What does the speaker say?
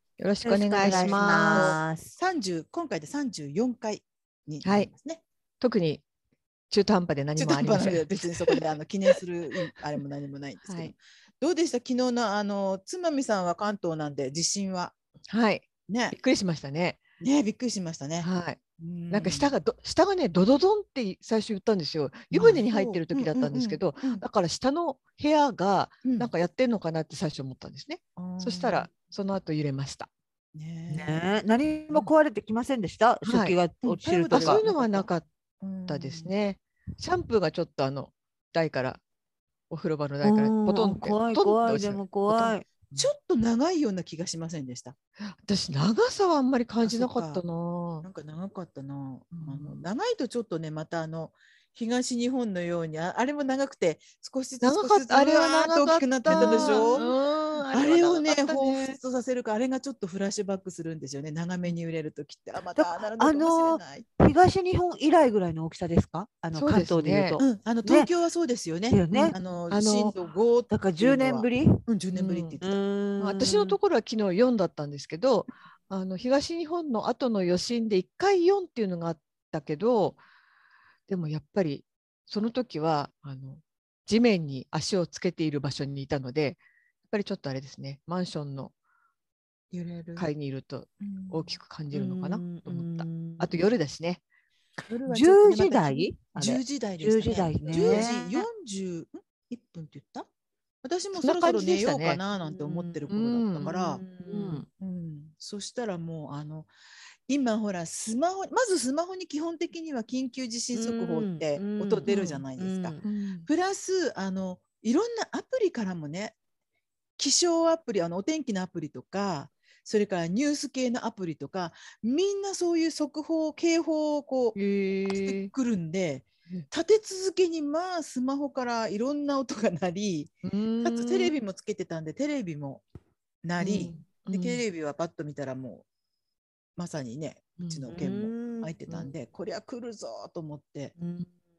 よろしくお願いします。す。 30、今回で34回になりますね。特に中途半端で何ちょっもとありません。別にそこであの記念するいあれも何もないんですけど、はいどうでした昨日のあのつまみさんは関東なんで地震ははい、ねびっくりしましたね。ねびっくりしましたね。はい、ななんか下がど下がねドドドンって最初言ったんですよ。湯船に入ってる時だったんですけど、、まあそううんうんうんだから下の部屋がうんなんかやってんのかなって最初思ったんですね。そしたらその後揺れました。ねえねえ、何も壊れてきませんでした。い食器が落ちるうんとあれそかういう。のはなかっうんたですね。シャンプーがちょっとあの台からお風呂場の台からポトンって怖いポトンっ怖てい落ちでたも怖い。ちょっと長いような気がしませんでした。私長さはあんまり感じなかったあそっかなな。んか長かったな。あのうん長いとちょっとねまたあの東日本のようにああれも長くて少しずつ長か少しっずつた。あれは長かうっわーっと大きた。くなってたでしょ。うんあれをね、は長かった彷彿とさせるか、あれがちょっとフラッシュバックするんですよね、長めに揺れるときって、あ、またああなるのかもしれない。東日本以来ぐらいの大きさですか？あのそうで関すね東でいうと。うん、あの東京はそうですよね。だよねうんあのあの震度5だから10年ぶり、り。うん、10年ぶりって言ってた。まあ私のとこころは昨日4だったんですけど、あの東日本の後の余震で1回4っていうのがあったけど、でもやっぱりその時はあの地面に足をつけている場所にいたので、やっぱりちょっとあれですね、マンションの揺れる階にいると大きく。く感じるのかなと思った。たあと夜だしね。夜はちょっとねま10時た台？あれ ?10 時台ですね。 10時台ね10時40、ん ?1 分って言った私もそろそろ寝ようかななんて思ってる頃だったから、うんうん、そしたらもうあの今ほらスマホまずスマホに基本的には緊急地震速報ってうん音出るじゃないですか。うんプラスあのいろんなアプリからもね気象アプリあのお天気のアプリとかそれからニュース系のアプリとかみんなそういう速報警報をこうへしてえくるんでえ立て続けにまあスマホからいろんな音が鳴りうんかつテレビもつけてたんでテレビも鳴り。うんでうんテレビはパッと見たらもうまさにねうちの県もも開いてたんで、こりゃ来るぞと思って、